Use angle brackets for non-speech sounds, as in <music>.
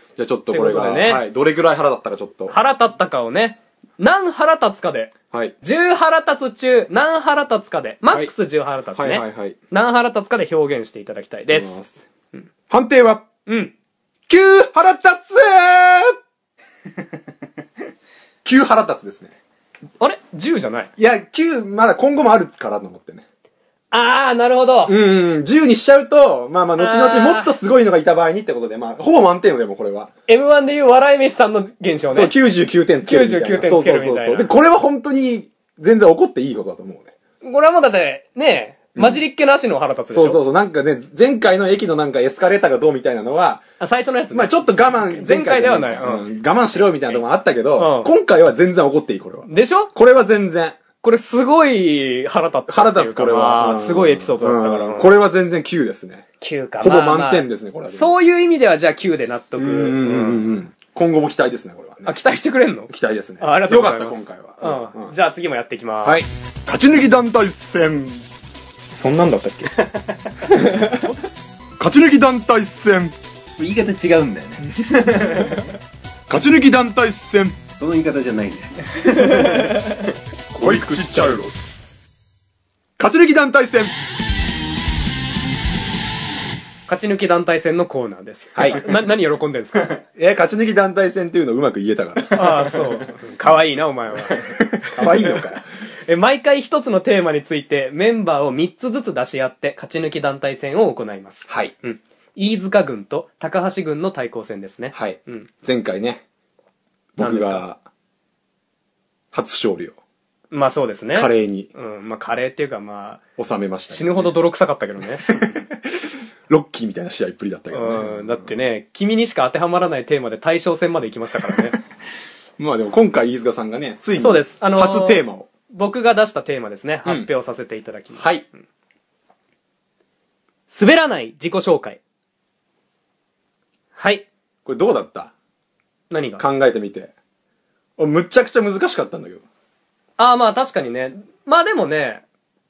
じゃあちょっとこれというが、ことでねはい。どれぐらい腹立ったかちょっと。腹立ったかをね、何腹立つかで、はい。 10腹立つ中何腹立つかで、マックス10腹立つはいはいね。はい。何腹立つかで表現していただきたいです。す。判定は、うん。 <laughs> 9腹立つ !9 腹立つですね。あれ ?10 じゃないいや、9、まだ今後もあるからと思ってね。あー、なるほど。うん、10にしちゃうと、まあまあ、後あー々もっとすごいのがいた場合にってことで、まあ、ほぼ満点よ、でもこれは。 M1 で言う笑い飯さんの現象そね。う、99点つけるみたいな。 99点つけるみたいなそうそうそうそう。で、これは本当に、全然怒っていいことだと思うね。これはもうだって、ね混じりっけなしの腹立つでしそうそょうそう。なんかね、前回の駅のなんかエスカレーターがどうみたいなのは、あ最初のやつね。まあちょっと我慢、前回では前ないじゃかうん我慢しろよみたいなとこもあったけど、うん今回は全然怒っていい、これは。でしょこれは全然。これすごい腹立ったっていうか。腹立つ、これは。まあうんすごいエピソードだったから。うんこれは全然9ですね。 9かほぼまあまあ満点ですねこれはそういう意味ではじゃあ9で納得うんうんうんうん。今後も期待ですね、これはね。あ期待してくれんの期待ですね。あありがとうございますよかった、今回は。うん、うんじゃあ次もやっていきますはい。勝ち抜き団体戦。そんなんだったっけ勝ち抜き団体戦。言い方違うんだよね。勝ち抜き団体戦。その言い方じゃないんだよね。恋口チャウロス。勝ち抜き団体戦。勝ち抜き団体戦のコーナーですはいな何喜んでるんです <laughs> かえ、勝ち抜き団体戦っていうのうまく言えた <laughs> から。ああそう可愛いなお前は可愛いのかよ。え毎回一つのテーマについてメンバーを3つずつ出し合って勝ち抜き団体戦を行いますはい。うん飯塚軍と高橋軍の対抗戦ですねはいうん。前回ね、僕何ですが、初勝利を、まあそうですね華麗にうんまあカレーっていうかまあ収めましたけ死どね、ぬほど泥臭かったけど <laughs> ねロッキーみたいな試合っぷりだったけどうね。ん、だってね、君にしか当てはまらないテーマで対象戦まで行きましたからね。まあでも今回飯塚さんがね、ついに、そうですあのー初テーマを。僕が出したテーマですね、うん発表させていただきます。はい。滑らない自己紹介。はい。これどうだった何が考えてみて。おむっちゃくちゃ難しかったんだけど。ああ、まあ確かにね。まあでもね、